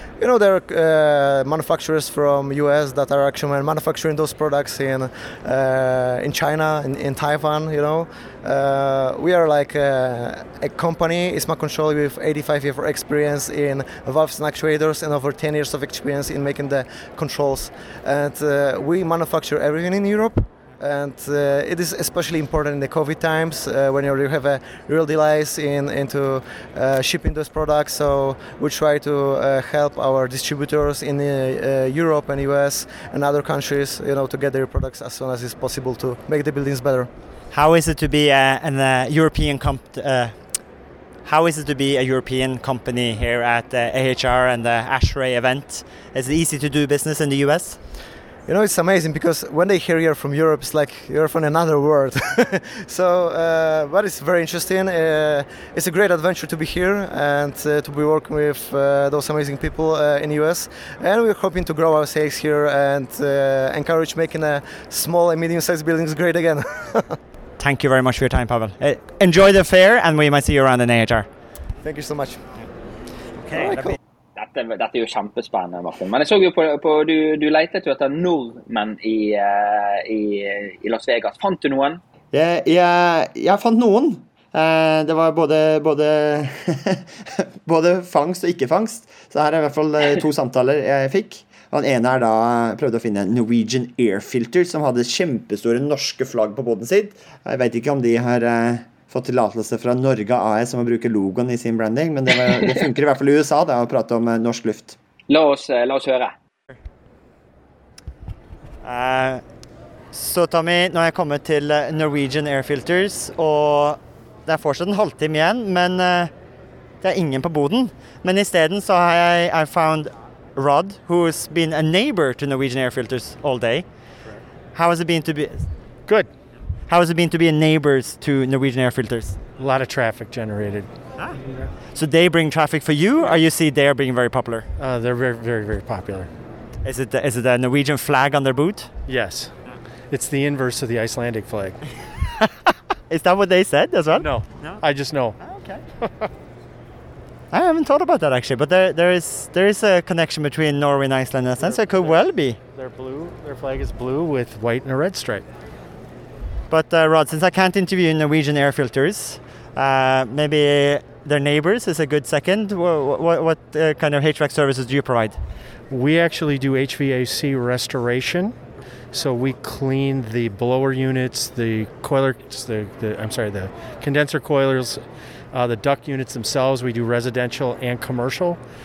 You know, there are uh, manufacturers from US that are actually manufacturing those products in uh, in China, in, in Taiwan. You know, uh, we are like a, a company, ISMA Control, with 85 years of experience in valves and actuators and over 10 years of experience in making the controls. And uh, we manufacture everything in Europe and uh, it is especially important in the COVID times uh, when you have a real delays in into uh, shipping those products. So we try to uh, help our distributors in uh, uh, Europe and US and other countries, you know, to get their products as soon as it's possible to make the buildings better. How is it to be a, an European comp? How is it to be a European company here at the AHR and the ASHRAE event? Is it easy to do business in the US? You know, it's amazing because when they hear you're from Europe, it's like you're from another world. so, uh, but it's very interesting. Uh, it's a great adventure to be here and uh, to be working with uh, those amazing people uh, in US. And we're hoping to grow our sales here and uh, encourage making uh, small and medium-sized buildings great again. Thank you very much for your time, Pavel. Uh, enjoy the fair, and we might see you around in AHR. Thank you so much. Okay. Dette, dette er jo kjempespennende, Martin. Men jeg så jo på, på du, du letet jo etter nordmenn i, eh, i, i Las Vegas. Fant du noen? Jeg, jeg, jeg fant noen. Eh, Det var både, både, både fangst og ikke-fangst. Så her er i hvert fall eh, to samtaler jeg fikk. Og Den ene er da prøvde å finne Norwegian Air Filter, som hadde kjempestore norske flagg på båten sin. Jeg vet ikke om de har fått tillatelse fra Norge AS om å bruke logoen i sin branding, men det, var, det funker i hvert fall i USA da, å prate om eh, norsk luft. La oss, eh, la oss høre. Uh, så Tommy, nå har jeg kommet til Norwegian Air Filters, og det er fortsatt en halvtime igjen, men uh, det er ingen på boden. Men isteden så har jeg I found Rod, who's been a neighbor to Norwegian Air Filters all day. How has it been to be? Good. How has it been to be a neighbors to Norwegian Air Filters? A lot of traffic generated. Ah. So they bring traffic for you, or you see they're being very popular? Uh, they're very, very, very popular. Is it the, is it the Norwegian flag on their boot? Yes. It's the inverse of the Icelandic flag. Is that what they said as well? No. No? I just know. Okay. I haven't thought about that actually, but there there is there is a connection between Norway and Iceland in a sense. It could well be. They're blue. Their flag is blue with white and a red stripe. But uh, Rod, since I can't interview Norwegian air filters, uh, maybe their neighbors is a good second. What, what, what uh, kind of HVAC services do you provide? We actually do HVAC restoration. So we clean the blower units, the coilers, the, the I'm sorry, the condenser coilers, uh, the duct units themselves. We do residential and commercial.